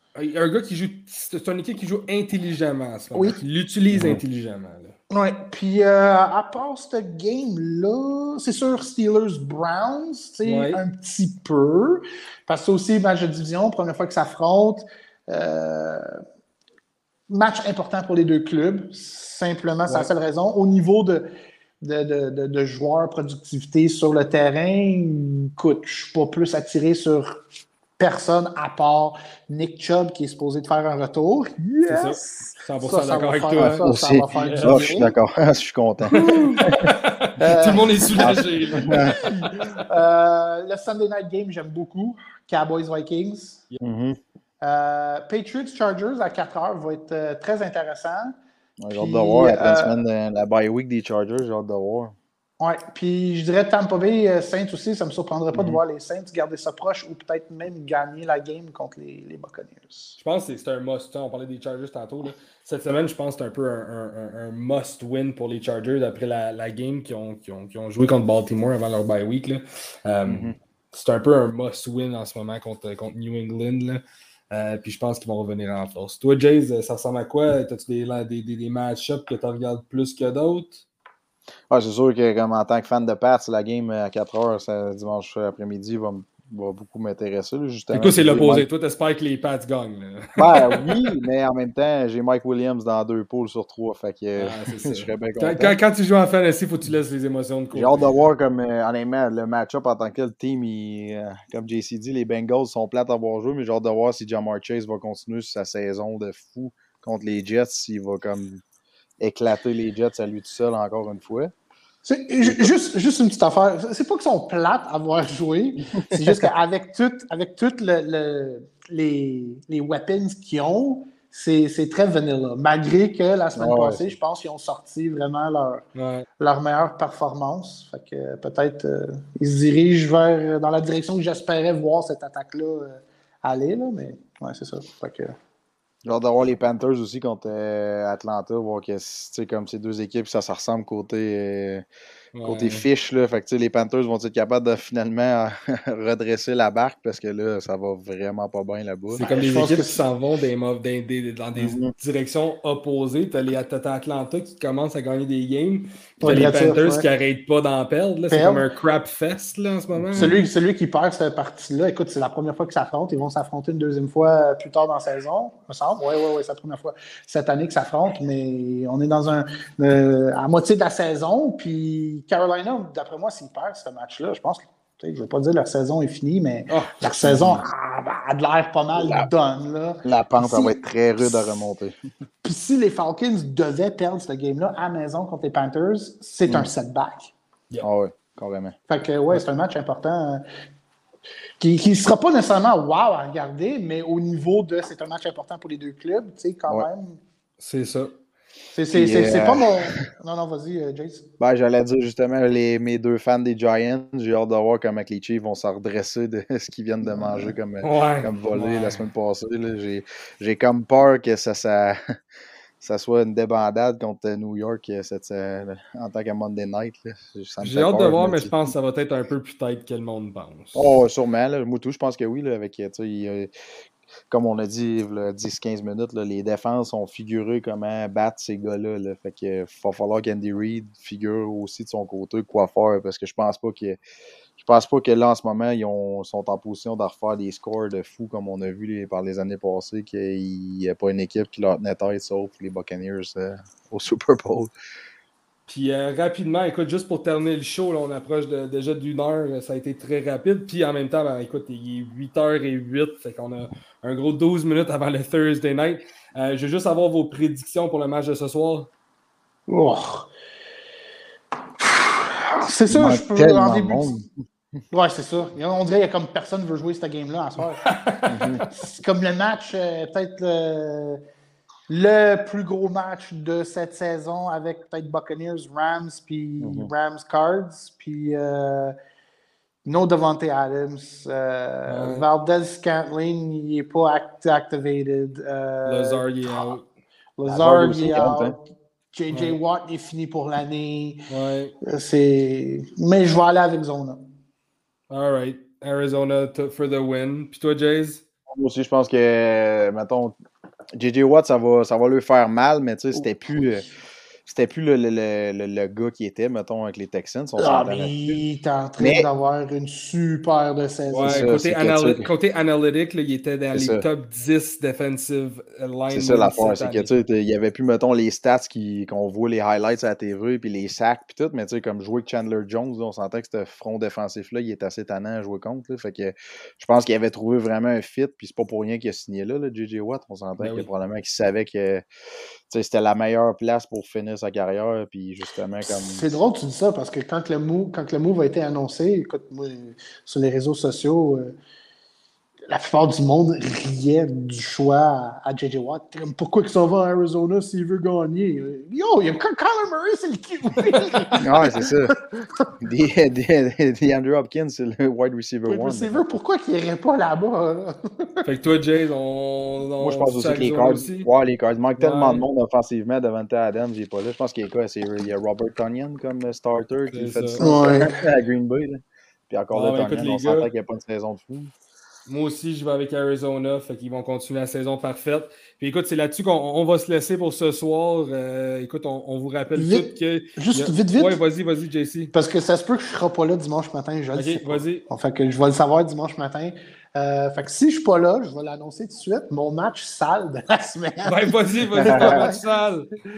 Un gars qui joue. C'est une équipe qui joue intelligemment à ce moment. Oui. Qui l'utilise intelligemment. Oui. Puis euh, à part ce game-là, c'est sûr Steelers-Browns, ouais. un petit peu. Parce que c'est aussi match de division, première fois que ça s'affrontent. Euh, match important pour les deux clubs. Simplement, c'est la seule raison. Au niveau de, de, de, de, joueurs, productivité sur le terrain, écoute, je ne suis pas plus attiré sur personne à part Nick Chubb qui est supposé de faire un retour. Yes! Ça. 100% d'accord avec toi. Ça, ça va faire oh, je suis d'accord. je suis content. Tout le monde est soulagé. euh, le Sunday Night Game, j'aime beaucoup. Cowboys Vikings. Mm-hmm. euh, Patriots Chargers à 4 heures va être euh, très intéressant. J'ai hâte de voir. Semaine la bye week des Chargers, j'ai hâte de voir. Oui, puis je dirais Tampa Bay euh, Saints aussi, ça ne me surprendrait pas de mhm. voir les Saints garder ça proche ou peut-être même gagner la game contre les, les Buccaneers. Je pense que c'est un must. On parlait des Chargers tantôt. Cette semaine, je pense que c'est un peu un, must-win pour les Chargers après la, la game qui ont, qui, ont, qui ont, joué contre Baltimore avant leur bye week. Euh, mhm. C'est un peu un must-win en ce moment contre, contre New England. Euh, puis je pense qu'ils vont revenir en force. Toi, Jays, ça ressemble à quoi? As-tu des, des, des, des match-ups que tu regardes plus que d'autres? C'est sûr que comme en tant que fan de Pats, la game à 4 heures dimanche après-midi va, va beaucoup m'intéresser. Justement, Écoute, c'est l'opposé. Mike- Toi, t'espères que les Pats gagnent. là. Ben oui, mais en même temps, j'ai Mike Williams dans deux poules sur trois. Fait que Ah, c'est ça. je serais bien Quand, content. quand- quand tu joues en fantasy, il faut que tu laisses les émotions de côté. J'ai hâte de voir comme euh, honnêtement le match-up en tant que le team, il, euh, comme JC dit, les Bengals sont plates à avoir joué, mais j'ai hâte de voir si Jamar Chase va continuer sa saison de fou contre les Jets, s'il va comme éclater les Jets à lui tout seul encore une fois. Juste, juste une petite affaire. C'est pas qu'ils sont plates à avoir joué. C'est juste qu'avec tout, avec tout le, le- les, les weapons qu'ils ont, c'est c'est très vanilla. Malgré que la semaine Ouais, passée, je pense qu'ils ont sorti vraiment leur, Ouais. leur meilleure performance. Fait que peut-être euh, ils se dirigent vers dans la direction que j'espérais voir cette attaque-là euh, aller. Là, mais ouais, c'est ça. Fait que, J'ai hâte de voir les Panthers aussi contre euh, Atlanta, voir que comme ces deux équipes, ça se ressemble côté, euh, côté Ouais. fiche. Là. Fait que, tu sais, les Panthers vont être capables de finalement redresser la barque parce que là, ça va vraiment pas bien là-bas. C'est comme je des pense équipes que qui s'en vont des, des- des- dans des Mhm. directions opposées. T'as les t'as Atlanta qui commencent à gagner des games. T'as Ouais, les Panthers ouais. qui arrêtent pas d'en perdre. là. C'est comme un crap fest là, en ce moment. Celui, celui qui perd cette partie-là, écoute, c'est la première fois qu'ils s'affrontent. Ils vont s'affronter une deuxième fois euh, plus tard dans la saison, me semble. Oui, oui, oui, c'est la première fois cette année qu'ils s'affrontent, mais on est dans un euh, à moitié de la saison. Puis Carolina, d'après moi, s'ils perdent ce match-là, je pense que tu sais, je ne veux pas dire que leur saison est finie, mais Ah, leur saison a, a de l'air pas mal La- donne. Là. La pente, va être très rude à remonter. Puis si les Falcons devaient perdre ce game-là à la maison contre les Panthers, c'est Mm. un setback. Ah ouais, carrément. Fait que, ouais, c'est un match important euh, qui ne sera pas nécessairement wow à regarder, mais au niveau de c'est un match important pour les deux clubs, tu sais, quand Ouais. même. c'est ça. C'est c'est- Puis, c'est- c'est euh, pas mon. Non, non, vas-y, euh, Jace. Ben, j'allais dire justement, les, mes deux fans des Giants, j'ai hâte de voir comment les Chiefs vont se redresser de ce qu'ils viennent de manger comme, Ouais. comme volé Ouais. la semaine passée. là. J'ai, j'ai comme peur que ça, ça, ça soit une débandade contre New York euh, cette, en tant que Monday Night. J'ai hâte de voir, mais je pense que ça va être un peu plus tête que le monde pense. Oh, sûrement. Là. Moi, tout, je pense que oui. Là, avec, il comme on a dit il y a 10-15 minutes, les défenses ont figuré comment battre ces gars-là. Là. Fait que va falloir qu'Andy Reid figure aussi de son côté quoi faire parce que je pense pas que je pense pas que là en ce moment ils ont- sont en position de refaire des scores de fou comme on a vu par les années passées qu'il n'y a pas une équipe qui leur tenait tête sauf les Buccaneers euh, au Super Bowl. Puis euh, rapidement, écoute, juste pour terminer le show, on approche de- déjà d'une heure, ça a été très rapide. Puis en même temps, ben, écoute, il est 8h08, fait qu'on a un gros 12 minutes avant le Thursday night. Euh, je veux juste avoir vos prédictions pour le match de ce soir. Oh. C'est ça, je peux en début. de-. Ouais, c'est ça. On dirait qu'il y a comme personne ne veut jouer cette game-là en soir. c'est comme le match, euh, peut-être le, le plus gros match de cette saison avec peut-être Buccaneers, Rams, puis Mhm. Rams Cards, puis euh, no Devontae Adams. Euh, Ouais. Valdez Scantling, il n'est pas act- activated. Euh, Lazard, il est out. Lazard, il est compte, out. hein. JJ Ouais. Watt est fini pour l'année. Ouais. C'est... Mais je vais aller avec Zona. All right. Arizona for the win. Puis toi, Jays? Moi aussi, je pense que, mettons, JJ Watt, ça va, ça va lui faire mal, mais tu sais, c'était plus, euh, c'était plus le, le, le, le- le gars qui était, mettons, avec les Texans. On Ah, mais il est en train Mais- d'avoir une super de saison. Ouais, ça, côté, que analytique, là, il était dans les ça. top 10 defensive line. C'est ça l'affaire, c'est que tu sais, il y avait plus, mettons, les stats qui- qu'on voit les highlights à la TV, puis les sacs, puis tout, mais tu sais, comme jouer avec Chandler Jones, là, on sentait que ce front défensif-là, il est assez tannant à jouer contre. là. fait que je pense qu'il avait trouvé vraiment un fit, puis c'est pas pour rien qu'il a signé là, le JJ Watt. On s'entend Ben que oui. probablement qu'il savait que tu sais, c'était la meilleure place pour finir sa carrière, puis justement, comme. C'est drôle que tu dis ça parce que quand le move, quand le move a été annoncé, écoute, moi, sur les réseaux sociaux, euh, la plupart du monde riait du choix à, JJ Watt. Comme, Pourquoi il s'en va à Arizona s'il veut gagner? Yo, il y a Kyler Murray, c'est le QB. Ouais, c'est ça. Des, des, des Andrew Hopkins, c'est le wide receiver Le one. receiver, pourquoi qu'il n'irait pas là-bas? là? Fait que toi, Jays, on. on Moi, je pense aussi que les Cards. aussi? Ouais, les Cards. Il manque tellement de monde offensivement devant Adams, il est pas là. Je pense qu'il y a quoi Il y a Robert Tonyan comme starter qui fait du ça. à Green Bay. Là. Puis encore Ah, là, Tonyan, on s'entend qu'il n'y a pas une saison de fou. Moi aussi, je vais avec Arizona. Fait qu'ils vont continuer la saison parfaite. Puis écoute, c'est là-dessus qu'on va se laisser pour ce soir. Euh, écoute, on, vous rappelle vite, que. Juste vite, vite. Ouais, vas-y, vas-y, JC. Parce que ça se peut que je ne serai pas là dimanche matin. Je ok, vas-y. Fait que je vais le savoir dimanche matin. Euh, fait que si je ne suis pas là, je vais l'annoncer tout de suite. Mon match sale de la semaine. Ben, vas-y, vas-y, ton match sale.